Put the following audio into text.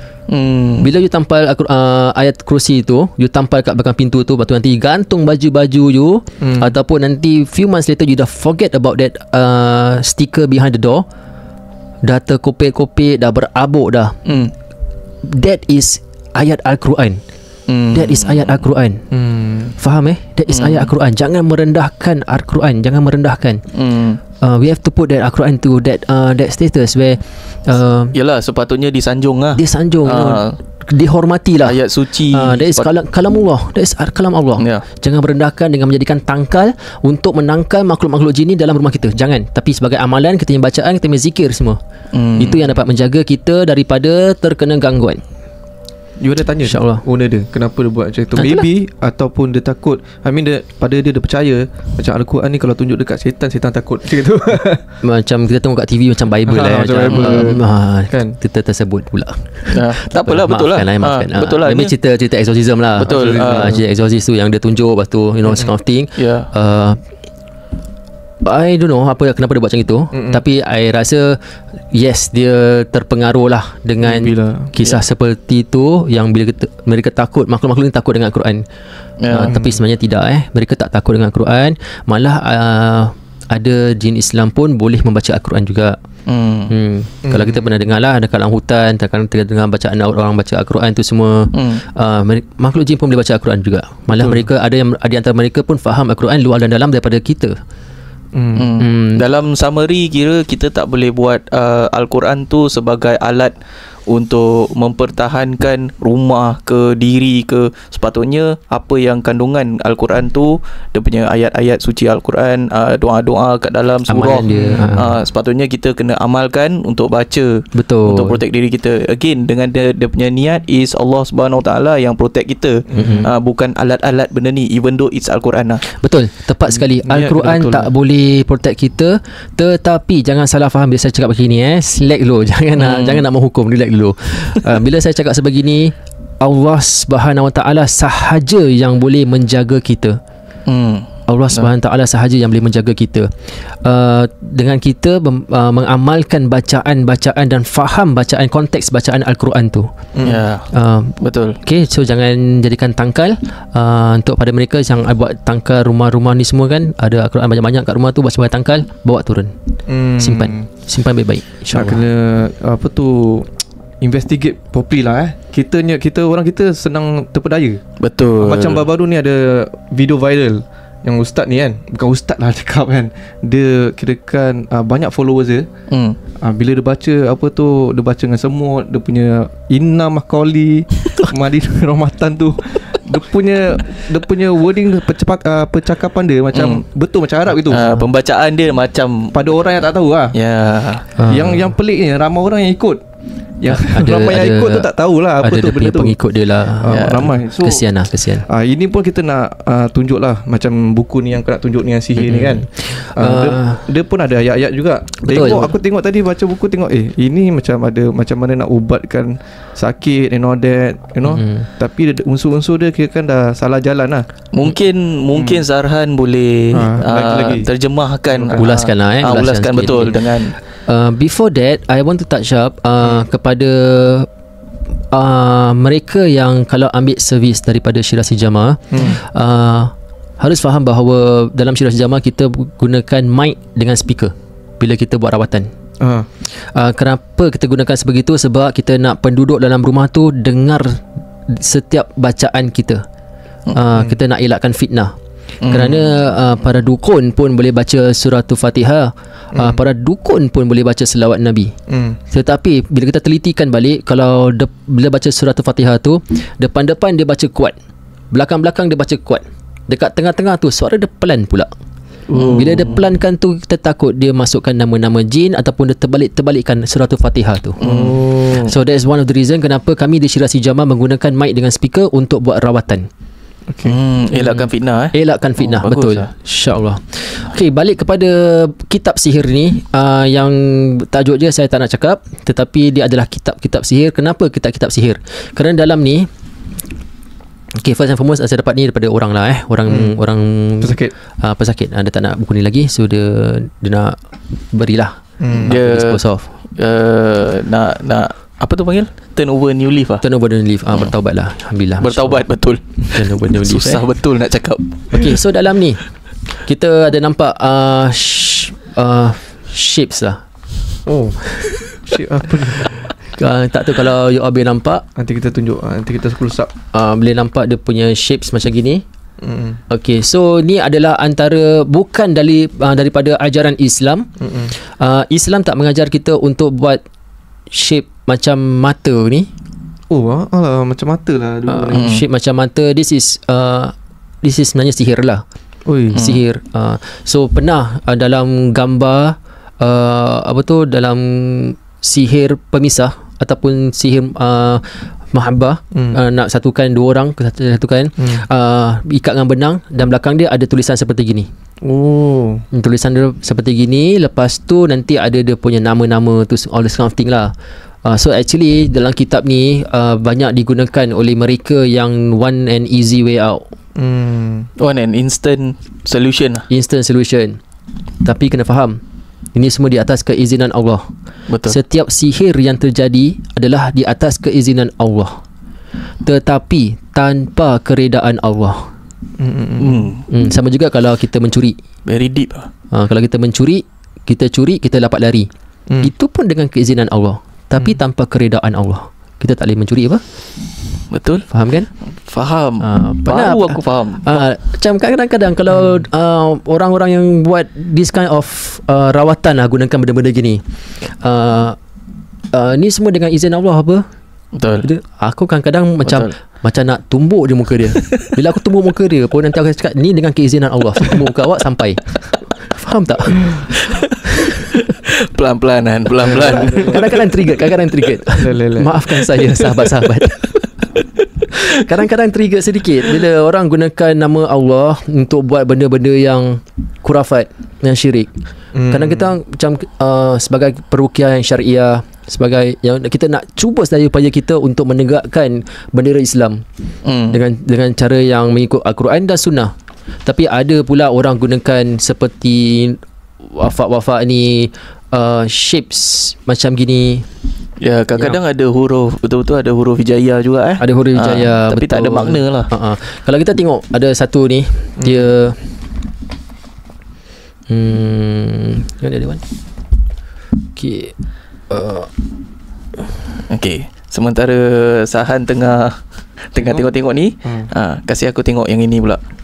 Hmm. bila you tampal uh, ayat kursi tu you tampal kat belakang pintu tu lepas tu nanti gantung baju-baju you mm. ataupun nanti few months later you dah forget about that uh, sticker behind the door dah terkopek-kopek dah berabuk dah Hmm. that is ayat Al-Quran Hmm. that is ayat Al-Quran hmm. faham eh that is ayat Al-Quran jangan merendahkan Al-Quran jangan merendahkan Hmm. uh, we have to put that Al-Quran to that uh, that status where uh, Yalah sepatutnya disanjung lah. dia sanjung you know, Ah. dihormati lah Ayat suci. Ah, that is kalam, kalam Allah That is ar- kalam Allah Ya. Jangan merendahkan dengan menjadikan tangkal Untuk menangkal makhluk-makhluk jin ni dalam rumah kita Jangan Tapi sebagai amalan Kita punya bacaan Kita punya zikir semua Hmm. Itu yang dapat menjaga kita Daripada terkena gangguan You ada tanya InsyaAllah. Owner dia Kenapa dia buat macam tu Ah, Maybe Ataupun dia takut I mean dia, Pada dia dia percaya Macam Al-Quran ni Kalau tunjuk dekat setan Setan takut Macam tu Macam kita tengok kat TV Macam Bible Ha, lah macam Bible. ah, Kan? Kita tersebut pula Ya, tak apalah betul lah. Maafkan lah, maafkan. Ah, betul lah. Ini Ini- cerita cerita exorcism lah. Betul, cerita exorcism tu yang dia tunjuk lepas tu you know this kind of thing. Ya. Uh, I don't know apa kenapa dia buat macam itu Mm-mm. tapi I rasa yes dia terpengaruh lah dengan lah. kisah seperti itu yang bila kita, mereka takut makhluk-makhluk ni takut dengan Al-Quran Ya. uh, tapi sebenarnya tidak eh mereka tak takut dengan Al-Quran malah uh, ada jin Islam pun boleh membaca Al-Quran juga Hmm. Hmm. Hmm. Kalau kita pernah dengar lah Dekat dalam hutan Kadang kita dengar bacaan orang baca Al-Quran tu semua Hmm. uh, Makhluk jin pun boleh baca Al-Quran juga Malah mereka Ada yang ada antara mereka pun Faham Al-Quran luar dan dalam Daripada kita hmm. Hmm. Hmm. Dalam summary kira kita tak boleh buat uh, Al-Quran tu sebagai alat untuk mempertahankan rumah ke diri ke. Sepatutnya apa yang kandungan Al-Quran tu dia punya ayat-ayat suci Al-Quran uh, doa-doa kat dalam surah Amalan dia, uh, sepatutnya kita kena amalkan untuk baca Betul. untuk protect diri kita. Again dengan dia, dia punya niat is Allah Subhanahu Wa Taala yang protect kita. Mm-hmm. uh, bukan alat-alat benda ni even though it's Al-Quran lah. Betul. Tepat sekali. Niat Al-Quran betul. tak boleh Protect kita Tetapi Jangan salah faham. Bila saya cakap begini eh. Slack dulu Jangan nak Jangan nak menghukum. Relax dulu uh, Bila saya cakap sebegini Allah Subhanahu Wa Taala sahaja yang boleh menjaga kita. hmm. Allah Subhanahu Taala sahaja yang boleh menjaga kita. Uh, dengan kita mem- uh, mengamalkan bacaan-bacaan dan faham bacaan konteks bacaan Al-Quran tu. ya yeah. Uh, betul Okay so jangan jadikan tangkal uh, Untuk pada mereka yang buat tangkal rumah-rumah ni semua kan Ada Al-Quran banyak-banyak kat rumah tu Buat sebagai tangkal Bawa turun Hmm. Simpan Simpan baik-baik InsyaAllah kena Apa tu Investigate properly lah eh. Kita kita orang kita senang terpedaya. Betul. Macam baru-baru ni ada video viral Yang ustaz ni kan. Bukan ustaz lah cakap kan. Dia kirakan uh, banyak followers dia. Hmm. uh, Bila dia baca apa tu Dia baca dengan semut Dia punya Inna Makoli Madinah Rahmatan tu. Dia punya Dia punya wording percepak, uh, Percakapan dia Macam Betul macam Arab gitu. Uh, pembacaan dia macam Pada orang yang tak tahu lah. Ya. Ah. Yang yang pelik ni Ramai orang yang ikut Yang Ada- ramai yang ada- ikut tu tak tahulah Apa Ada tu dia benda tu pengikut dia lah Ah, Ya. Ramai So Kesian lah kesian Ah ini pun kita nak uh, tunjuk lah macam buku ni yang kau nak tunjuk ni yang sihir ni kan. Uh, dia, Ah. dia pun ada ayat-ayat juga. Betul. Tengok aku tengok tadi baca buku tengok eh ini macam ada macam mana nak ubatkan sakit and all that you know. Mm. Tapi dia, unsur-unsur dia kira kan dah salah jalan lah. mungkin mungkin Zarhan boleh Ha, uh, lagi-lagi. terjemahkan ah, Ulaskan lah, eh, ulaskan ulaskan betul dengan uh, Before that I want to touch up uh, Kepada uh, Mereka yang Kalau ambil servis Daripada Syirasi Jamaah Hmm. uh, Harus faham bahawa Dalam Syirasi Jamaah Kita gunakan mic Dengan speaker Bila kita buat rawatan Ha. Uh, kenapa kita gunakan sebegitu? Sebab kita nak penduduk dalam rumah tu dengar setiap bacaan kita. Uh, kita nak elakkan fitnah. Mm. Kerana uh, para dukun pun boleh baca surah Fatihah. Uh, para dukun pun boleh baca selawat Nabi. Hmm. Tetapi bila kita telitikan balik kalau de, bila baca surah Fatihah tu depan-depan dia baca kuat. Belakang-belakang dia baca kuat. Dekat tengah-tengah tu suara dia pelan pula. Oh. Bila dia pelankan tu kita takut dia masukkan nama-nama jin ataupun dia terbalik-terbalikkan surah Fatihah tu. Oh. So that is one of the reason kenapa kami di Syirasi Jamal menggunakan mic dengan speaker untuk buat rawatan. Okay. Hmm, elakkan fitnah eh. Elakkan fitnah Oh, betul. lah. Insya-Allah. Okey, balik kepada kitab sihir ni uh, yang tajuk je saya tak nak cakap tetapi dia adalah kitab-kitab sihir. Kenapa kitab-kitab sihir? Kerana dalam ni Okay, first and foremost saya dapat ni daripada orang lah eh. Orang hmm. orang Pesakit. uh, pesakit. Uh, dia tak nak buku ni lagi so dia dia nak berilah. Hmm. Dia- off. Uh, nak nak apa tu panggil? Turn over new leaf ah. Turn over the leaf. Ah, bertaubat lah. Alhamdulillah. Bertaubat betul. Turn over the leaf. Susah eh. betul nak cakap. Okay so dalam ni Kita ada nampak uh, sh- uh, Shapes lah Oh. Shit apa ni? uh, Tak tahu kalau you all boleh nampak Nanti kita tunjuk. ah, Nanti kita close up. uh, Boleh nampak dia punya shapes macam gini Hmm. Okay so ni adalah antara Bukan dari uh, daripada ajaran Islam Hmm. uh, Islam tak mengajar kita untuk buat Shape macam mata ni Oh, ah, alah, macam mata lah dulu. uh, ni. Shape macam mata This is uh, This is sebenarnya sihir lah Oi. hmm. sihir. Uh, so pernah uh, dalam gambar uh, apa tu dalam sihir pemisah ataupun sihir uh, mahabbah Hmm. uh, nak satukan dua orang satu- satukan Hmm. uh, ikat dengan benang dan belakang dia ada tulisan seperti gini. Oh. Hmm, Tulisan dia seperti gini lepas tu nanti ada dia punya nama-nama tu all this kind of thing lah. Uh, so actually dalam kitab ni uh, banyak digunakan oleh mereka yang one and easy way out. Hmm. One an instant solution lah. instant solution. Tapi kena faham, ini semua di atas keizinan Allah. Betul. Setiap sihir yang terjadi adalah di atas keizinan Allah. Tetapi tanpa keredaan Allah. Hmm. Hmm. Hmm, sama juga kalau kita mencuri. Very deep. Ha, kalau kita mencuri, kita curi, kita dapat lari. Hmm. Itu pun dengan keizinan Allah. Tapi tanpa keredaan Allah. Kita tak boleh mencuri apa? Betul. Faham kan? Faham. Ah, pernah- Baru aku faham. Uh, macam kadang-kadang kalau uh, orang-orang yang buat this kind of uh, rawatan lah gunakan benda-benda gini. Uh, uh, ni semua dengan izin Allah apa? Betul. Dia, aku kadang-kadang macam Betul. macam nak tumbuk je muka dia. Bila aku tumbuk muka dia pun nanti aku cakap ni dengan keizinan Allah. So, tumbuk muka awak sampai. Faham tak? Pelan-pelanan, pelan-pelan. Kadang-kadang trigger, kadang-kadang trigger. Maafkan saya sahabat-sahabat. Kadang-kadang trigger sedikit bila orang gunakan nama Allah untuk buat benda-benda yang kurafat, yang syirik. Hmm. Kadang kita macam uh, sebagai perukiah yang syariah, sebagai yang kita nak cuba sedaya upaya kita untuk menegakkan bendera Islam Hmm. dengan dengan cara yang mengikut Al-Quran dan Sunnah. Tapi ada pula orang gunakan seperti wafak-wafak ni uh, shapes macam gini Ya, kadang-kadang ada huruf betul-betul ada huruf hijayah juga eh. Ada huruf Ah, hijayah tapi tak ada betul. makna lah. Ha Kalau kita tengok ada satu ni dia hmm dia Wan? Okey. Uh, Okey. Sementara Sahan tengah tengah tengok-tengok ni, Hmm. ah kasih aku tengok yang ini pula.